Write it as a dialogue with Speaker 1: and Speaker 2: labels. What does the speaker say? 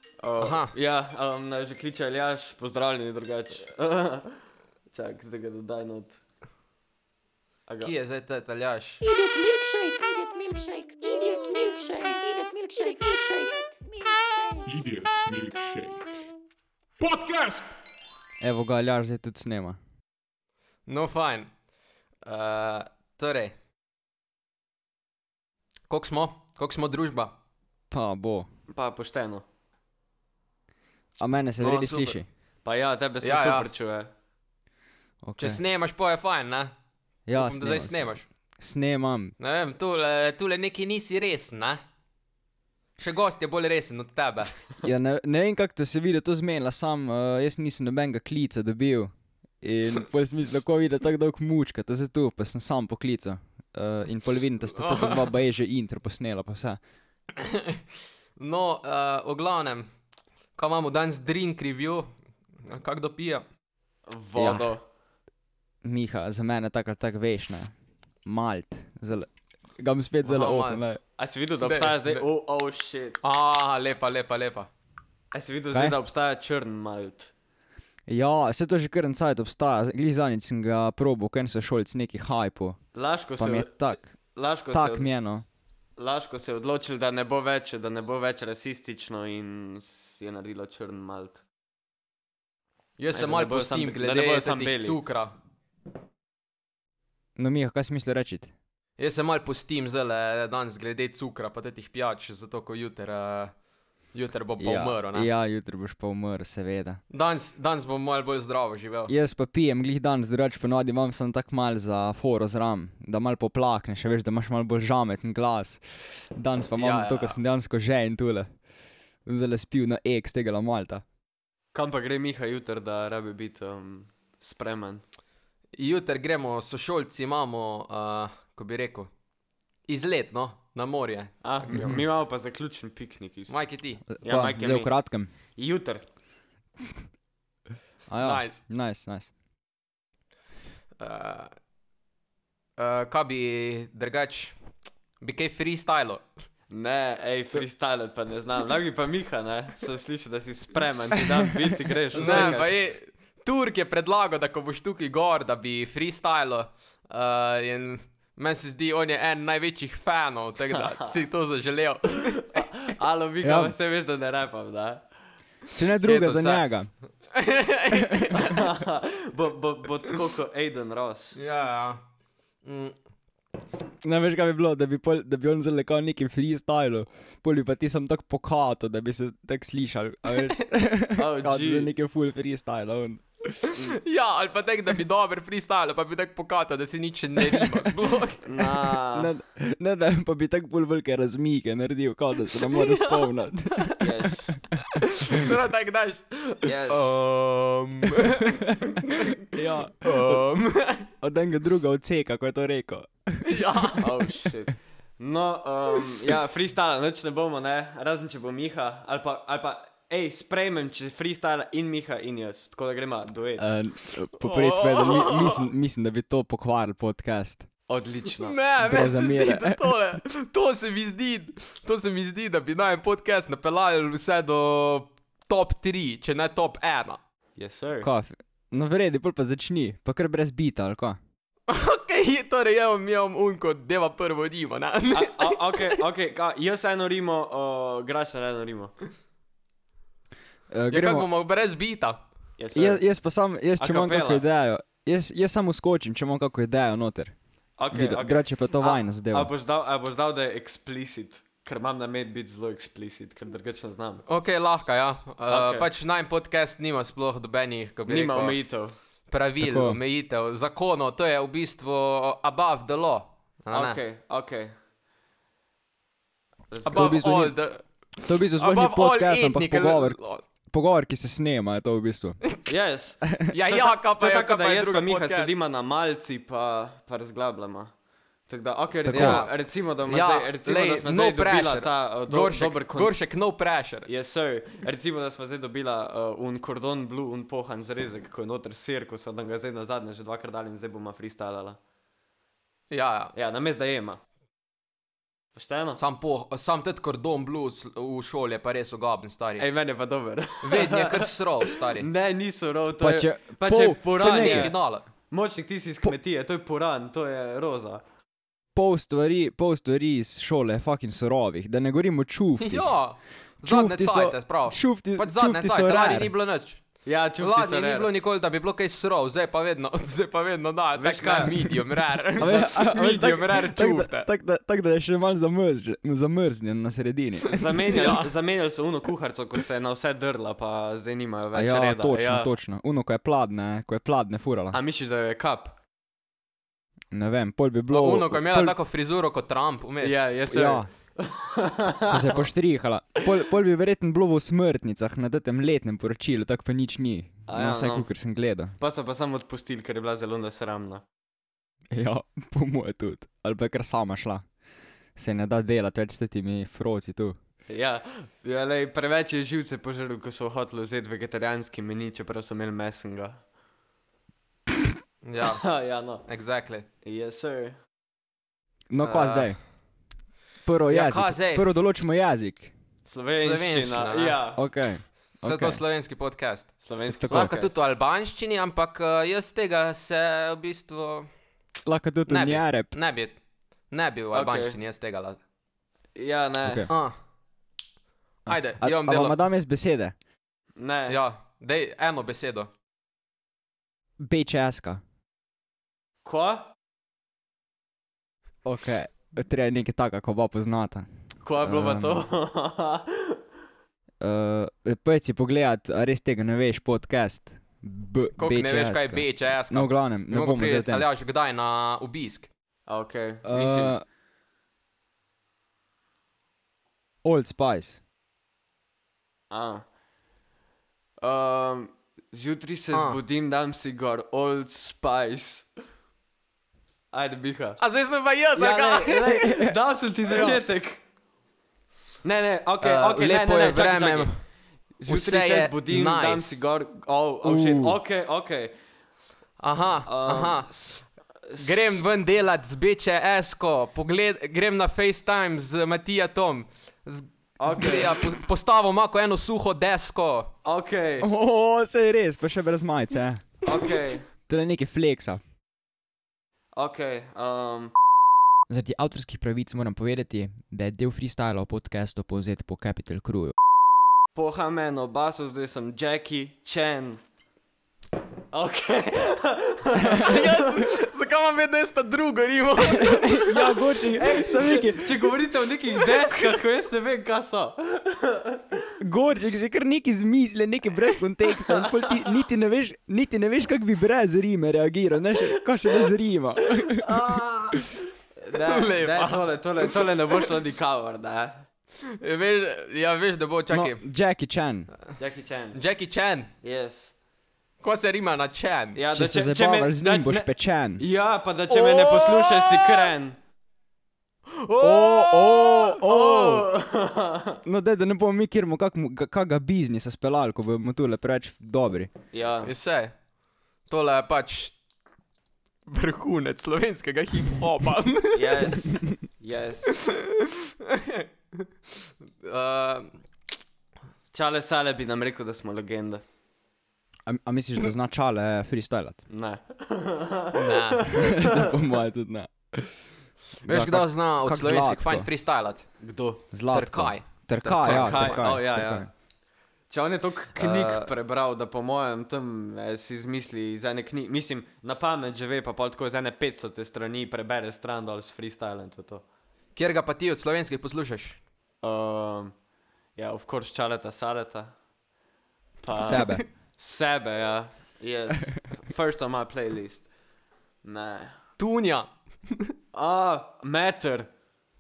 Speaker 1: Uh,
Speaker 2: Aha.
Speaker 1: Ja, um, naj že kliče Aljaš, pozdravljeni drugače. Čak, zdaj ga dodaj not. A ga-
Speaker 2: Kje je zdaj ta taljaš?
Speaker 3: Idiot milkshake, idiot milkshake, idiot milkshake, idiot milkshake, milkshake, milkshake.
Speaker 4: Idiot Milkshake. Podcast!
Speaker 5: Evo ga, Aljaš zdaj tudi snema.
Speaker 2: No, fajn. Uh, torej, koliko smo, koliko smo družba?
Speaker 5: Pa bo.
Speaker 1: Pa pošteno.
Speaker 5: A mene se
Speaker 2: No,
Speaker 5: no, redi
Speaker 2: super.
Speaker 5: sliši.
Speaker 1: Pa ja, tebe se
Speaker 2: Ja,
Speaker 1: ja,
Speaker 2: ja.
Speaker 1: super ja. čuje.
Speaker 5: Okay.
Speaker 2: Če snemaš, pa je fajn, ne?
Speaker 5: ja,
Speaker 2: Upam, da zdaj snemaš.
Speaker 5: Snemam.
Speaker 2: Ne vem, tule, tule neki nisi resen, ne? Še gost je bolj resen od tebe.
Speaker 5: Ja, ne, ne vem, kako te se vidi, to zmenila sam. Uh, jaz nisem nobenega klica dobil. In pol smisel, ko vidiš tako dolg mučka, te se tu, pa sem sam poklical. Uh, in pol vidim, da sta ta dva baje že intro posnela, pa vse.
Speaker 2: No, uh, o glavnem, kaj imamo danes, drink review, kako dopija.
Speaker 1: Vodo. Ja.
Speaker 5: Miha, za mene tako ali tako veš, ne. Malt. Zelo. Ga bom spet zelo
Speaker 2: Aha,
Speaker 5: open.
Speaker 2: malt.
Speaker 5: ne.
Speaker 1: A si videl, da
Speaker 2: Daj,
Speaker 1: obstaja zdaj,
Speaker 2: daj.
Speaker 1: oh, oh, shit.
Speaker 2: Ah, lepa, lepa, lepa.
Speaker 1: A si videl
Speaker 5: Kaj?
Speaker 1: zdaj, da obstaja črn malt.
Speaker 5: Ja, vse to že kar en sajt obstaja. Glej, zadnjič sem ga probo, ker so šolci neki hajpo.
Speaker 1: Laško
Speaker 5: Pa
Speaker 1: se,
Speaker 5: mi je
Speaker 1: je...
Speaker 5: tako.
Speaker 1: Laško, se
Speaker 5: Tak
Speaker 1: od...
Speaker 5: mi je no.
Speaker 1: Laško se je odločil, da ne bo več, da ne bo več rasistično in s- je naredilo črn malt.
Speaker 2: Jaz
Speaker 1: Aj,
Speaker 2: sem
Speaker 1: da
Speaker 2: malo
Speaker 1: ne bojo samo
Speaker 2: postim,
Speaker 1: be- da ne bojo
Speaker 2: glede
Speaker 1: samo
Speaker 2: teh
Speaker 1: beli.
Speaker 2: cukra.
Speaker 5: No, Miha, kaj si mislil reči?
Speaker 2: Jaz sem malo postim zele danes glede cukra, pa teh pijač, zato ko jutr, uh, jutr bo pa ja, umrl. ne.
Speaker 5: ja, jutri boš pa umrl, seveda.
Speaker 2: Danes, danes bom malo bolj zdravo živel.
Speaker 1: Ja.
Speaker 5: Jaz pa pijem, glih danes, drugače ponovadi imam samo tako mal za foro zram, da mal poplakneš, še veš, da imaš mal bolj žameten glas. Danes pa imam
Speaker 2: Ja,
Speaker 5: ja,
Speaker 2: ja,
Speaker 5: zato, ker
Speaker 2: ja.
Speaker 5: sem dejansko že in tule. Zelo spil na eks tega la Malta.
Speaker 1: Kam pa gre Miha jutr, da rabi biti um, spreman?
Speaker 2: Jutr gremo, sošolci imamo, uh, ko bi rekel, izlet no, na morje.
Speaker 1: Ah,
Speaker 5: Mhm.
Speaker 1: mi imamo pa zaključen piknik. isto.
Speaker 2: Majki ti.
Speaker 1: Ja,
Speaker 5: Pa,
Speaker 1: Mike je
Speaker 5: Zdaj
Speaker 1: mi.
Speaker 5: v kratkem.
Speaker 1: Jutr.
Speaker 5: A Ja,
Speaker 2: Nice.
Speaker 5: Nice, nice.
Speaker 2: Uh, uh, kaj bi drugač, bi kaj freestyle.
Speaker 1: Ne, hej, freestyle pa ne znam. Lahko bi pa Miha, ne, sem slišal, da si spreman, ti dam biti, greš.
Speaker 2: Ne,
Speaker 1: vsakaš.
Speaker 2: pa je. Turk je predlagal, da ko boš tukaj gor, da bi freestyle. Uh, in meni se zdi, on je en največjih fanov, tako da si to zaželel.
Speaker 1: Alo, Miha,
Speaker 5: Ja.
Speaker 1: ja. vse veš, da ne repam, da.
Speaker 5: Če ne druga
Speaker 2: Hecam
Speaker 5: za
Speaker 2: se.
Speaker 5: njega.
Speaker 1: bo, bo, bo tako kot Aiden Ross.
Speaker 2: ja, ja. Mm,
Speaker 5: Ne veš, kaj bi bilo, da bi, pol, da bi on zelo lekal neki freestyle, pol bi pa ti sem tako pokato, da bi se tako slišal. a veš.
Speaker 1: Oh,
Speaker 5: Kot za
Speaker 1: gee.
Speaker 5: neke full freestyle. on.
Speaker 2: ja, ali pa tako, da bi dober freestyle, pa bi tako pokata, da se nič ne rima. sploh.
Speaker 1: Na,
Speaker 5: Ne, ne, da pa bi tako bolj velike razmike naredil, kot da se ne more spomniti.
Speaker 1: yes,
Speaker 2: Prav tako daš.
Speaker 1: yes.
Speaker 2: Um,
Speaker 5: ja,
Speaker 2: um.
Speaker 5: od enega druga odseka, ko je to rekel.
Speaker 2: ja.
Speaker 1: Oh, shit. No, um, ja, freestyle, noč ne bomo, ne, razen če bo Miha, ali pa, ali pa hej, sprejmem, če freestyle in Miha in jaz, tako da gremo duet. Uh.
Speaker 5: Uh, Poprec,
Speaker 2: Oh.
Speaker 5: mi, mislim, mislim, da bi to pokvaril podcast.
Speaker 1: Odlično.
Speaker 2: Ne, meni
Speaker 5: No. Brez
Speaker 2: se zdi,
Speaker 5: zamere.
Speaker 2: da tole, to se mi zdi, to se mi zdi, da bi naj podcast napeljali vse do top 3, če ne top 1.
Speaker 1: Yes, sir.
Speaker 5: Ko, f- no, vredi, pol pa začni, pa kar brez bita, ali ko.
Speaker 2: Ok, torej je omijam unko, deva prvo rimo, ne?
Speaker 1: A, a, ok, ok, ka, jaz eno rimo, uh, graš na eno rimo.
Speaker 5: Uh,
Speaker 2: Ja, kako bomo brez bita?
Speaker 1: Yes, sir.
Speaker 5: jaz, Ja, jaz pa sam, jaz
Speaker 1: A
Speaker 5: če imam kakšno
Speaker 1: capella.
Speaker 5: idejo, jaz, jaz samo skočim, če imam kakšno idejo noter.
Speaker 1: okay,
Speaker 5: Vidim, Drugače pa to vajna
Speaker 1: A
Speaker 5: zadeva.
Speaker 1: boš dal, a boš dal, da je eksplicit, ker imam namen biti zelo eksplicit, ker drugače ne znam.
Speaker 2: Ok, lahko, ja. Uh, okay.
Speaker 1: Ok.
Speaker 2: Pač naj podcast nima sploh dobenih, kako bi
Speaker 1: Nima
Speaker 2: rekel,
Speaker 1: omejitev.
Speaker 2: pravil,
Speaker 5: Tako.
Speaker 2: omejitev, zakonov, to je v bistvu above the law. a ne?
Speaker 1: Ok, ok.
Speaker 5: To v
Speaker 2: Above
Speaker 5: bistvu ni-
Speaker 2: all the...
Speaker 5: To je v bistvu zelo
Speaker 2: Above
Speaker 5: ni
Speaker 2: all
Speaker 5: podcast, ampak
Speaker 2: ethnical-
Speaker 5: pogovor, pogovor, ki se snema, je to v bistvu.
Speaker 1: Yes.
Speaker 2: Ja,
Speaker 1: To je
Speaker 2: ja,
Speaker 1: ta-
Speaker 2: kaj
Speaker 1: to
Speaker 2: pa
Speaker 1: je
Speaker 2: je,
Speaker 1: tako,
Speaker 2: kaj
Speaker 1: da
Speaker 2: pa je
Speaker 1: jaz
Speaker 2: druga
Speaker 1: pa Miha
Speaker 2: podcast.
Speaker 1: sedima na malci, pa, pa razglabljamo. Tako da, okay, recimo,
Speaker 5: Tako.
Speaker 1: ja. recimo, da, ja, zdaj, recimo,
Speaker 2: lej,
Speaker 1: da smo no zdaj dobila
Speaker 2: pressure.
Speaker 1: ta uh, do,
Speaker 2: goršek,
Speaker 1: dober kon-
Speaker 2: goršek, no pressure.
Speaker 1: Yes, sir. Recimo, da smo zdaj dobila uh, un kordon blue, un pohan zrezek, ko je noter sir, ko so nam ga zdaj na zadnje že dvakrat dali in zdaj bomo freestylala.
Speaker 2: Ja, ja.
Speaker 1: Ja, na mest da jema. Pošteno?
Speaker 2: Sam, po, sam ted kordon blues v šoli je pa res ogaben, stari.
Speaker 1: Ej, meni je pa dober.
Speaker 2: Vedno je kar srov, stari. no-
Speaker 1: ne, niso rov, to
Speaker 5: Pa
Speaker 1: je,
Speaker 5: če-
Speaker 1: pa če
Speaker 5: pol,
Speaker 1: je
Speaker 5: saj
Speaker 1: poran,
Speaker 5: nekaj.
Speaker 1: je,
Speaker 2: Originala.
Speaker 1: močnik ti si iz kmetije, to je poran, to je roza.
Speaker 5: Pol stvari, pol stvari iz šole je fucking surovih, da ne govorimo čufti.
Speaker 2: Ja, zadnje
Speaker 5: Čufti so-
Speaker 2: cajte, prav.
Speaker 5: čufti-
Speaker 2: pač zadnje
Speaker 5: čufti
Speaker 2: cajte,
Speaker 5: so
Speaker 2: lani
Speaker 5: rar.
Speaker 2: ni bilo nič.
Speaker 1: Ja, če
Speaker 2: Lani ni bilo nikoli, da bi bilo kaj srov, zdaj pa vedno, zdaj pa vedno, da,
Speaker 1: Veš
Speaker 2: veš kaj,
Speaker 1: kaj?
Speaker 2: medium rare.
Speaker 5: A ve- a- a veš,
Speaker 2: medium
Speaker 5: tak-
Speaker 2: rare
Speaker 5: tak da-
Speaker 2: čufte.
Speaker 5: Tako da, tak da je še malo zamrznjen, zamrznjen na sredini.
Speaker 1: Zamenjali,
Speaker 2: Ja.
Speaker 1: ja. zamenjali so uno kuharco, ko se je na vse drla, pa zdaj nimajo
Speaker 5: A
Speaker 1: več
Speaker 5: Ja,
Speaker 1: reda.
Speaker 5: točno,
Speaker 1: ja.
Speaker 5: točno. Uno, ko je pladne, ko je pladne furala.
Speaker 1: A misliš, da je kap?
Speaker 5: Ne vem, pol bi bilo.
Speaker 2: Uno, ko je imela
Speaker 5: pol-
Speaker 2: tako frizuro kot Trump, vmes.
Speaker 1: Ja, jaz sem.
Speaker 5: no, Ja. Ko se je poštrihala. Pol, pol bi verjetno bilo v smrtnicah na tem letnem poročilu, tako pa nič ni.
Speaker 1: A
Speaker 5: Ja,
Speaker 1: ja,
Speaker 5: no, vsaj,
Speaker 1: no.
Speaker 5: no. kar sem gledal.
Speaker 1: Pa so pa samo odpustili, ker je bila zelo nesramna.
Speaker 5: Ja, po moje tudi. Ali pa je kar sama šla. Se ne da delati več s temi froci tu.
Speaker 1: Ja, ja lej, preveč je živce požrl, ko so hoteli vzeti vegetarijanski meni, čeprav so imeli mesenga.
Speaker 2: Ja,
Speaker 1: Ha, ja, no.
Speaker 2: exactly.
Speaker 1: Yes, sir.
Speaker 5: No, kva
Speaker 2: Eh.
Speaker 5: zdaj? Prvo
Speaker 2: Ja,
Speaker 5: jezik.
Speaker 2: kva zdaj?
Speaker 5: Prvo določimo jezik.
Speaker 1: Slovenščina.
Speaker 2: Slovenščina, ne?
Speaker 1: ja.
Speaker 5: Okay.
Speaker 2: Vse to
Speaker 5: Okej.
Speaker 2: slovenski podcast.
Speaker 1: Slovenski
Speaker 5: Tako.
Speaker 2: Lahko tudi v albanščini, ampak eh, jaz tega se v bistvu
Speaker 5: Lahko tudi
Speaker 2: Ne bi.
Speaker 5: unjarep.
Speaker 2: ne bi, ne bi v
Speaker 1: Okej.
Speaker 2: albanščini jaz tega lahko.
Speaker 1: Ja, ne.
Speaker 5: Okej.
Speaker 1: Okay.
Speaker 2: Ah. Ajde,
Speaker 5: A,
Speaker 2: imam
Speaker 5: a vam
Speaker 2: delo.
Speaker 5: dam jaz besede?
Speaker 1: ne. Ja.
Speaker 2: Ja, dej eno besedo.
Speaker 5: BČS-ka.
Speaker 1: Ko?
Speaker 5: Ok, treba je nekaj takega, ko oba poznata.
Speaker 1: Ko je bilo pa to?
Speaker 5: Uh, Pojdi si pogledat, a res tega ne veš, podcast. B,
Speaker 2: Kako ne veš, kaj je
Speaker 5: BČS-ka.
Speaker 2: BČS?
Speaker 5: No, v glavnem, ne bomo zdaj o tem.
Speaker 2: Ali ja, že kdaj na obisk?
Speaker 1: ok, mislim.
Speaker 5: Uh, Old Spice.
Speaker 1: A. Um, zjutraj se
Speaker 2: A.
Speaker 1: zbudim, dam si gor Old Spice. Ajde, biha.
Speaker 2: A zdaj sem pa jaz,
Speaker 1: Ja,
Speaker 2: ali
Speaker 1: ne, ne, dal sem ti začetek. Ne, ne, ok,
Speaker 2: Eh,
Speaker 1: ok, ne,
Speaker 2: lepo
Speaker 1: ne, ne,
Speaker 2: je
Speaker 1: čakaj, čakaj.
Speaker 2: vreme. Vse
Speaker 1: Zjutraj se
Speaker 2: je
Speaker 1: zbudim, nice. dam
Speaker 2: nice.
Speaker 1: si gor, oh, oh shit,
Speaker 5: Uh.
Speaker 1: ok, ok.
Speaker 2: Aha, aha. Grem ven delat z BČS-ko, pogled, grem na FaceTime z Matijatom. Z,
Speaker 1: Ok.
Speaker 2: okay. ja, po, postavo ima ko eno suho desko.
Speaker 1: Ok,
Speaker 5: O, oh, se je res, pa še brez majice. eh.
Speaker 1: ok,
Speaker 5: To je Torej nekaj fleksa.
Speaker 1: ok, um,
Speaker 5: Zaradi avtorskih pravic moram povedati, da je del freestyla v podkastu povzet po Capital Crew.
Speaker 1: poha meno baso, zdaj sem Jackie Chan. Ok,
Speaker 2: Zakaj imam vedno ista drugo rimo?
Speaker 5: Ja, Goči, sem
Speaker 1: če, če govorite o nekih deskah, ko jaz ne vem, kaj so.
Speaker 5: Gorček si kar nekaj izmislil, nekaj brez konteksta, in pol ti niti ne veš, niti ne veš kako bi brez rime reagiral, ne še kaj še brez rima.
Speaker 1: Ne, ne,
Speaker 2: Lepa.
Speaker 1: tole, tole, tole ne bo šlo nikamor, ne.
Speaker 2: veš, ja, veš, da bo
Speaker 5: No,
Speaker 2: čakaj. No.
Speaker 5: Jackie Chan,
Speaker 1: Jackie Chan,
Speaker 2: Jackie Chan,
Speaker 1: yes.
Speaker 2: ko se rima na Chan?
Speaker 1: Ja,
Speaker 5: če
Speaker 1: da
Speaker 5: se
Speaker 1: me-
Speaker 5: zabavaš z
Speaker 1: da
Speaker 5: njim, boš
Speaker 1: ne-
Speaker 5: pečen.
Speaker 1: Ja, pa da če me ne poslušaš, si kren.
Speaker 5: O, o, o. No, daj, da ne bomo mi, kjer bomo kakega biznisa speljali, ko bomo tu le preveč dobri.
Speaker 1: Ja,
Speaker 2: Vse. Tole je pač vrhunec slovenskega hip-hopa.
Speaker 1: yes, yes.
Speaker 2: uh,
Speaker 1: Čale sale bi nam rekel, da smo legende.
Speaker 5: A, a misliš, da zna čale eh, freestylat?
Speaker 1: Ne.
Speaker 2: ne.
Speaker 5: Zdaj po moje tudi ne.
Speaker 2: Veš,
Speaker 5: Ja,
Speaker 2: kdo
Speaker 5: kak-
Speaker 2: zna od
Speaker 5: kak
Speaker 2: slovenskih
Speaker 5: Zlatko.
Speaker 2: fajn freestylat?
Speaker 1: Kdo?
Speaker 5: Zlatko.
Speaker 2: Trkaj.
Speaker 5: Trkaj, ja,
Speaker 1: Trkaj,
Speaker 5: trkaj.
Speaker 1: o, ja, ja.
Speaker 5: Trkaj.
Speaker 1: Če on je toliko knjig
Speaker 2: Eh.
Speaker 1: uh, prebral, da po mojem tam eh, si izmisli iz ene knjige, mislim, na pamet že ve, pa pol tako iz ene 500 te strani prebere stran dol s freestylem, to je to.
Speaker 2: Kjer ga pa ti od slovenskih poslušaš?
Speaker 1: Um, ja, of course, čaleta saleta. Pa
Speaker 5: Sebe.
Speaker 1: Sebe, ja. Yes. First on my playlist. Ne.
Speaker 2: Tunja.
Speaker 1: A, meter.